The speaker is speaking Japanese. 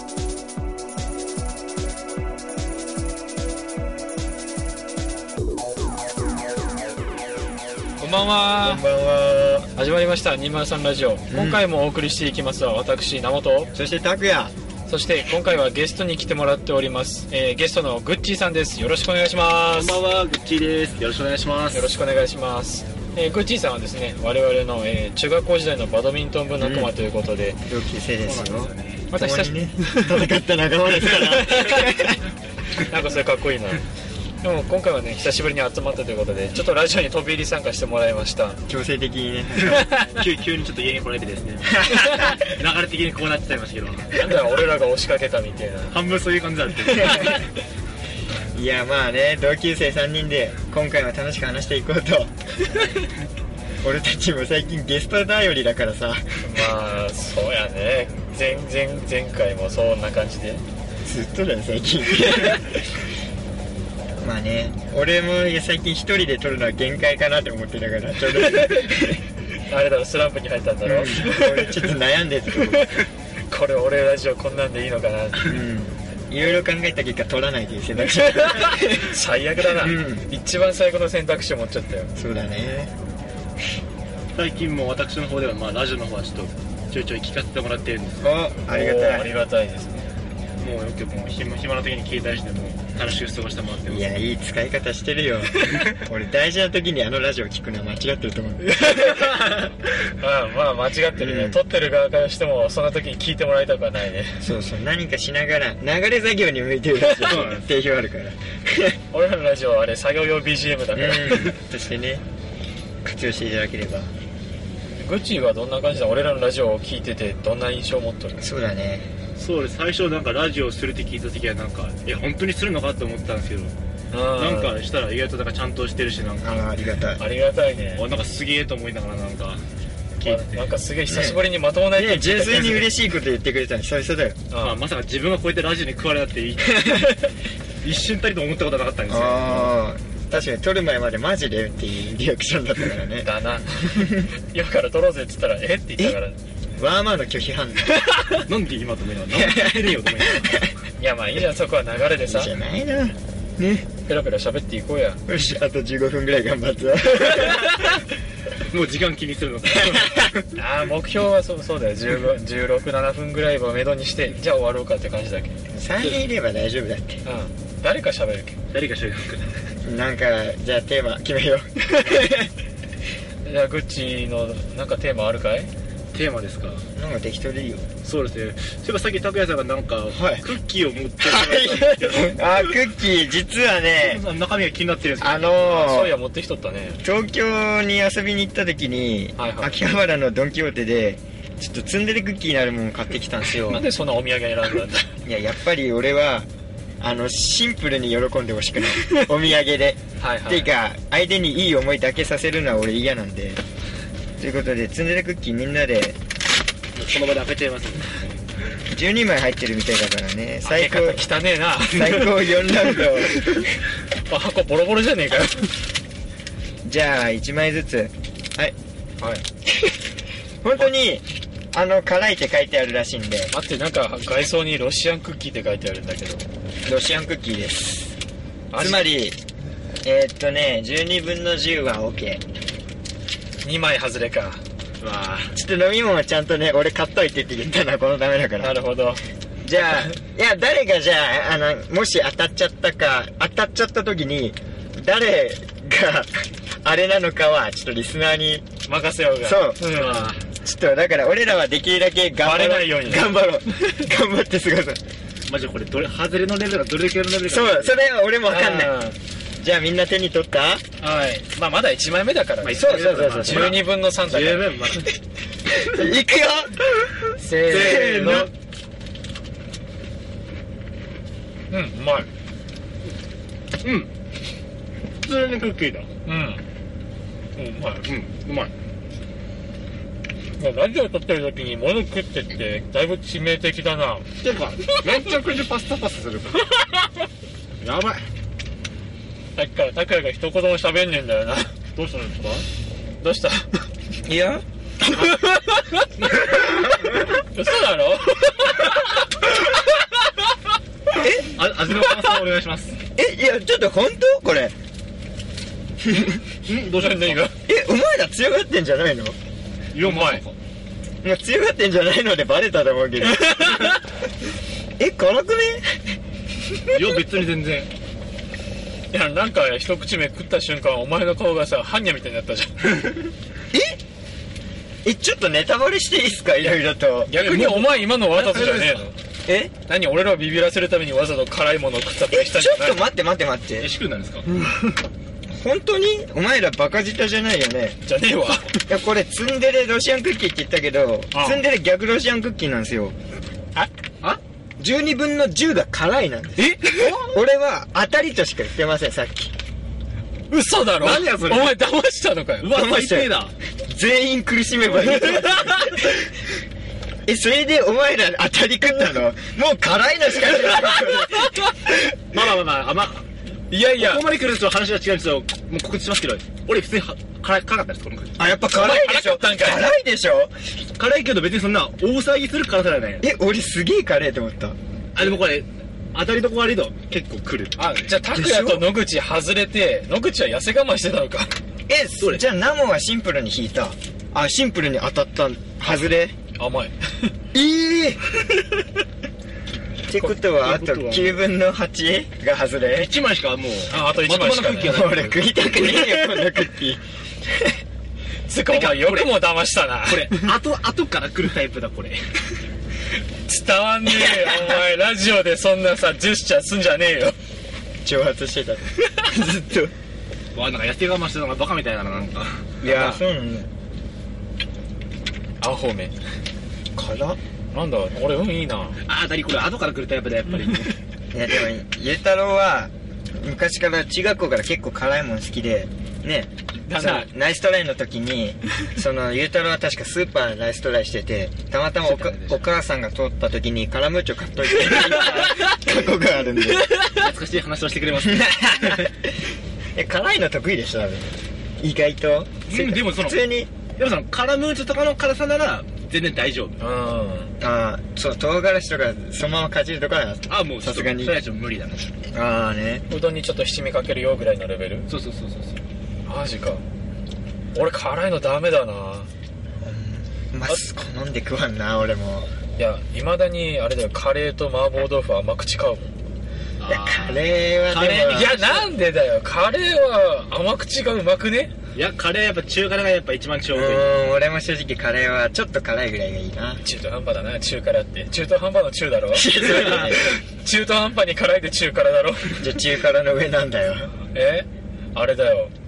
こんばんはこんばんは。始まりました203ラジオ、今回もお送りしていきますは私名本そして拓也。そして今回はゲストに来てもらっております、えーゲストのグッチーさんですよろしくお願いしますよは、グッチーです。よろしくお願いしますろしくお願いします、えーグッチーさんはですね我々の、えー中学校時代のバドミントン部仲間ということで、同級生ですよ。また久しぶり共にね戦った仲間ですから。 なんかそれかっこいいなでも今回はね久しぶりに集まったということでちょっとラジオに飛び入り参加してもらいました 強制的にね。急 急にちょっと家に来られてですね 流れ的にこうなっちゃいましたけどなんだろう俺らが押しかけたみたいな半分そういう感じだって いや、まあね、同級生3人で、今回は楽しく話していこ うと。俺たちも最近ゲスト頼りだからさ、まあそうやね前前前回もそんな感じでずっとだよ、最近。 まあね、俺も最近一人で撮るのは限界かなって思ってたから、ちょうどいい。あれだろスランプに入ったんだ ろ、うん俺ちょっと悩んでたとここれ俺ラジオこんなんでいいのかな うんいろいろ考えた結果取らないという選択肢最悪だな、うん一番最悪の選択肢持っちゃったよそうだね最近も私の方では、まあ、ラジオの方はちょっとちょいちょい聞かせてもらってるんですおありがおたーありいがたいですねもうよくもう暇暇な時に携帯してもう楽しく過ごしてもらってまいすやいい使い方してる よ俺大事な時にあのラジオ聞くのは間違ってると思う まあまあ間違ってるね、うん撮ってる側からしてもそんな時に聞いてもらいたくはないねそうそう何かしながら流れ作業に向いてるラジそうなんオです定評あるから俺らのラジオはあれ作業用 BGM だから、うんそしてね活用していただければグッチーはどんな感じだ俺らのラジオを聞いててどんな印象を持っとるそうだねそうです最初なんかラジオするって聞いた時はなんかえ本当にするのかって思ったんですけどななんかしたら意外となんかちゃんとしてるしなんかああありがたいありがたいねおなんかすげえと思いながらなんか聞いてて、なんかすげえ久しぶりにまともな意見ね聞い純た粋に嬉しいこと言ってくれたの久々だよまあ、まさか自分がこうやってラジオに食われたってい一瞬たりとも思ったことはなかったんですよああ確かに撮る前までマジでっていうリアクションだったからねだな 今から撮ろうぜって言ったらえって言ったからいワーマーの拒否反 応なんで今と思いながらなんで聞いてねえよと思いな がらやまあいいじゃんそこは流れでいいさじゃないなねペラペラ喋っていこうやよしあと15分ぐらい頑張ってもう時間気にするのかああ目標はそうそうだよ1617分ぐらいをめどにしてじゃあ終わろうかって感じだけどうん3人いれば大丈夫だって誰か喋るけ誰が収録なんかじゃあテーマ決めようじゃあグッチのなんかテーマあるかいテーマですかなんか適当でいいよ そうですねそういえばさっき拓哉さんがなんか、はいクッキーを持って あクッキー実はねはい、中身が気になってるんですけあどのそういーや持ってきとったね東京に遊びに行った時に、はいはい秋葉原のドン・キホーテでちょっとツンデレクッキーになるものを買ってきたんです よなんでそんなお土産選んだん だいややっぱり俺はあのシンプルに喜んでほしくない お土産ではいはていういか相手にいい思いだけさせるのは俺嫌なんでということでツンデレクッキーみんなでその場で開けちゃいますね12枚入ってるみたいだからね最開け高方汚ねえな最高4ラウンド あ箱ボロボロじゃねえかよじゃあ1枚ずつはいはい本当にあの辛いって書いてあるらしいんで待ってなんか外装にロシアンクッキーって書いてあるんだけどロシアンクッキーです味つまりえーっとね12分の10は OK 2枚外れかわあちょっと飲み物はちゃんとね俺買っといてって言ったのはこのためだからなるほどじゃあ、いや、誰がじゃあ、あの、もし当たっちゃったか、当たっちゃった時に、誰が、あれなのかは、ちょっとリスナーに、任せようがそううんあちょっと、だから俺らはできるだけ頑張ろう。バレないように頑張ろ う。頑張って過ごそう。マジでこれどれ外れのレベルがどれだけのレベルかそう、それは俺もわーかんない。じゃあみんな手に取 ったはいまあまだ1枚目だから、まあそうそうそうそう12分の3だ十から分まだいくよせーのせうんうまいうん普通のクッキーだうんうんうまいうんうまいもうラジオ撮ってる時に物食ってってだいぶ致命的だなてかめっちゃくちゃパスタパスするやばいさっきから拓也が一言も喋んねえんだよなどうしたんですかどうしたいや嘘だろあ味の感想お願いしますえいやちょっと本当これんどうしたんです何かがえお前ら強がってんじゃないのいやうまいまさかいや強がってんじゃないのでバレたと思 うけどえ辛くねいや別に全然いやなんか一口目食った瞬間お前の顔がさハンニャみたいになったじゃんえちょっとネタバレしていいっすかいろいろと 逆にお前今のわざとじゃねえのえ何俺らをビビらせるためにわざと辛いものを食ったえりしちたょんじゃっないと待って待って待ってえしくなんですか本当にお前らバカ舌じゃないよねじゃねえわいやこれツンデレロシアンクッキーって言ったけどああツンデレ逆ロシアンクッキーなんですよああ12分の10が辛いなんですえ俺は当たりとしか言ってませんさっき嘘だろ何やそれお前騙したのかようわ騙最したよ低だ全員苦しめばいいえそれでお前ら当たり食ったのもう辛いのしか言ってないまあまあまあまああまいやいやここまで来ると話が違うんですよもう告知しますけど俺普通には辛い辛かったですこの回あやっぱ辛いでしょお前辛かったんかい辛いでしょ辛いけど別にそんな大騒ぎする辛さじゃないえ俺すげえ辛いと思ったあでもこれ当たりとこ悪いと結構来るあじゃあ拓也と野口外れて野口は痩せ我慢してたのかえどれじゃあナモはシンプルに引いたあシンプルに当たった外れ甘いええってことはあとってことは9分の8が外れ1枚しかもうああと一枚しかないまともなクッキーは俺食いたくねえよこんなクッキー つうかお前よくも騙したなこれ後後から来るタイプだこれ伝わんねえ よお前ラジオでそんなさジェスチャーすんじゃねえよ挑発してたずっとわなんか痩せ我慢してたのがバカみたいだななんかいやそうなんだアホめ辛っなんだ俺運いいなあ当たりこれ後から来るタイプだやっ ぱりいやでもゆうたろうは昔から中学校から結構辛いもん好きでねだなそのナイストライの時にそのゆうたろうは確かスーパーナイストライしててたまたまおかお母さんが通った時にカラムーチョ買っといてって言った過去があるんで懐かしい話をしてくれ ますえ辛いの得意でしょ多分意外とうんでもその普通にでもその辛ムーチョとかの辛さなら全然大丈夫うんああそう唐辛子とかそのままかじるとかあもうさすがにそれはちょっと無理だなああねうどんにちょっと七味かけるよぐらいのレベルそうそうそうそうそうマジか俺辛いのダメだなまあ好んで食わんな俺もいやいまだにあれだよカレーと麻婆豆腐甘口買うもんいやカレーはカでレもーいやなんでだよカレーは甘口がうまくねいやカレーやっぱ中辛がやっぱ一番ちょうどいいうーん俺も正直カレーはちょっと辛いぐらいがいいな中途半端だな中辛って中途半端の中だ ろ中途半端に辛いで中辛だろ じゃあ中辛の上なんだよえあれだよ